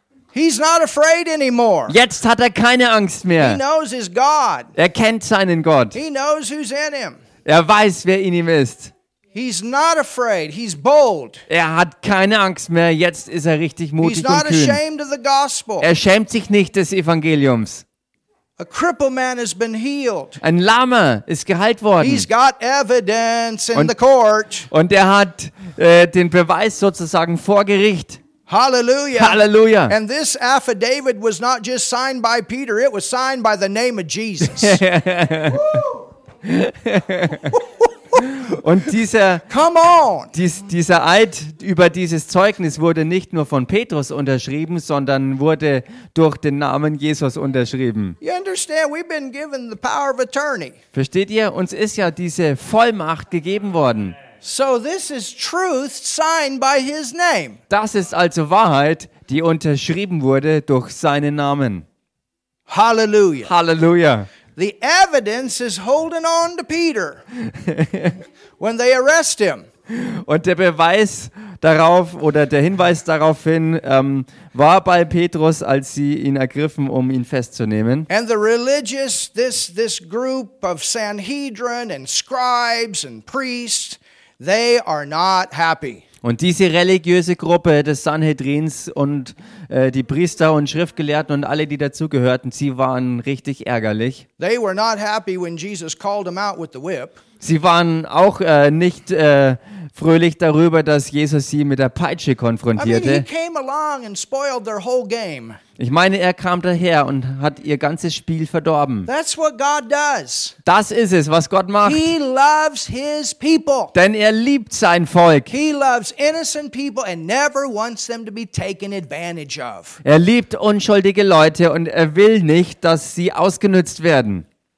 He's not afraid anymore. Jetzt hat er keine Angst He mehr. knows his God. Er kennt seinen Gott. He knows who's in him. Er weiß, wer in ihm ist. He's not afraid. He's bold. Er hat keine Angst mehr. Jetzt ist er richtig He's mutig und not kühn. ashamed of the gospel. Er schämt sich nicht des Evangeliums. A crippled man has been healed. Ein Lahmer ist geheilt worden. He's got evidence in Und- the court. Und er hat äh, den Beweis sozusagen vor Gericht. Hallelujah. Halleluja. And this affidavit was not just signed by Peter, it was signed by the name of Jesus. Und dieser, Come on. dies, dieser Eid über dieses Zeugnis wurde nicht nur von Petrus unterschrieben, sondern wurde durch den Namen Jesus unterschrieben. You understand? We've been given the power of attorney. Versteht ihr? Uns ist ja diese Vollmacht gegeben worden. So this is truth signed by his name. Das ist also Wahrheit, die unterschrieben wurde durch seinen Namen. Hallelujah. Halleluja. The evidence is holding on to Peter when they arrest him. Und der Beweis darauf oder der Hinweis daraufhin ähm, war bei Petrus, als sie ihn ergriffen, um ihn festzunehmen. And the religious, this, this group of Sanhedrin and scribes and priests, they are not happy. Und diese religiöse Gruppe des Sanhedrins und äh, die Priester und Schriftgelehrten und alle, die dazugehörten, sie waren richtig ärgerlich. They were not happy when Jesus called them out with the whip. Sie waren auch äh, nicht äh, fröhlich darüber, dass Jesus sie mit der Peitsche I mean, he konfrontierte. came along and spoiled their whole game. Ich meine, er kam daher und hat ihr ganzes Spiel verdorben. That's what God does. Das ist es, was Gott macht. He loves his people. Denn er liebt sein Volk. He loves innocent people and never wants them to be taken advantage of. Er liebt unschuldige Leute und er will nicht, dass sie ausgenützt werden.